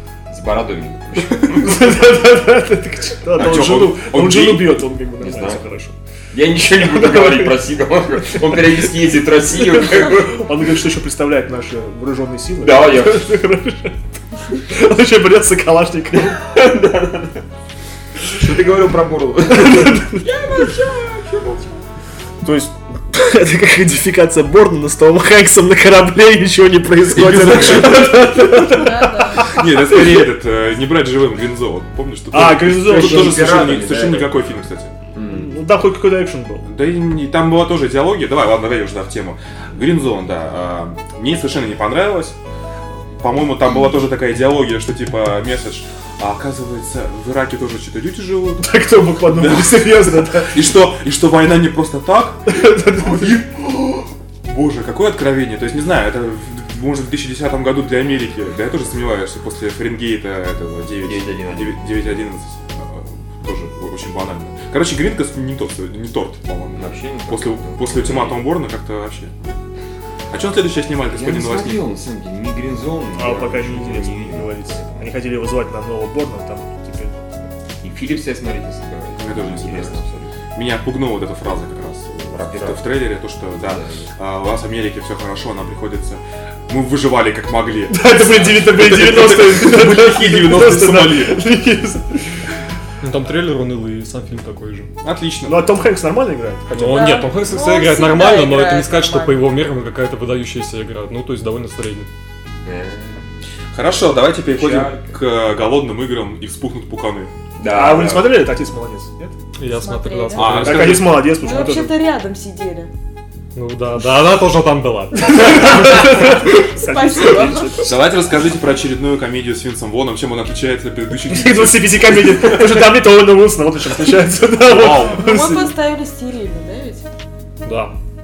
С бородой. Да-да-да, так что, да, А Он чё, жену- он- он он жену гей? бьет, он как бы нормально, знаю. всё хорошо. Я ничего не буду говорить про Сигала. Он периодически ездит в Россию. как бы. Он говорит, что еще представляет наши вооруженные силы. Да, я- Он еще берет с калашником. Что ты говорил про бороду? То есть, это как идентификация Борна, а но с Томом Хэнксом на корабле ничего не происходит. Нет, это скорее этот, э, не брать живым Гринзо. Вот Помнишь, что А, тоже- Гринзо, Тут Гринзо тоже с совершенно пиратами, ни- совершенно да, это. никакой фильм, кстати. М. Ну да, хоть какой-то экшен был. Да и, и там была тоже идеология. Давай, ладно, давай уже да, в тему. Гринзон, да. а, Мне совершенно не понравилось. По-моему, там была тоже такая идеология, что типа месседж. А оказывается, в Ираке тоже что-то люди живут. Так кто мог подумать, серьезно, да? И что, и что война не просто так. И- Боже, какое откровение. То есть, не знаю, это в- может в 2010 году для Америки. Да я тоже сомневаюсь, что после Фаренгейта этого 9 9.11. 9- 9.11 а, тоже очень банально. Короче, Гринкос не тот, не торт, по-моему. Вообще не так. После, после ультиматума Борна как-то вообще. А что следующее снимали, Я не господин Новостник? смотрел, на самом деле, ни Гринзон, А вот пока не интересно говорить. Они хотели вызвать на нового Борна, там типа. теперь... И Филлипс я смотреть не собираюсь. Мне тоже не собираюсь. абсолютно. Меня пугнула вот эта фраза как раз в- Да. в, в трейлере, то что да, Да. а, у вас в Америке все хорошо, нам приходится. Мы выживали как могли. Да, это были 90-е. Это были лихие 90-е в Сомали. Сомали. Ну там трейлер унылый, и сам фильм такой же. Ну Отлично. а Том Хэнкс нормально играет? Хотя Но Да. нет, Том Хэнкс Ну, всегда он играет всегда нормально, но играет это не сказать, что по нормально. его меркам какая-то выдающаяся игра. Ну, то есть довольно средняя. Хорошо, давайте переходим Чай. к э, голодным играм и вспухнут пуканы. Да. А вы не смотрели «Таксист молодец»? Нет? Я смотрел, да, Смотрели. А, смотрел. Так расскажи. «Таксист молодец», Мы потому что мы тоже... вообще-то рядом сидели. Ну да, да, она тоже там была. Спасибо. Давайте расскажите про очередную комедию с Винсом Воном, чем он отличается от предыдущих. 25 комедий. Потому что там нет Оуэна Уилсона, вот в чем отличается. да, вот. Вау. Ну, Мы поставили стерильно, да ведь? Да.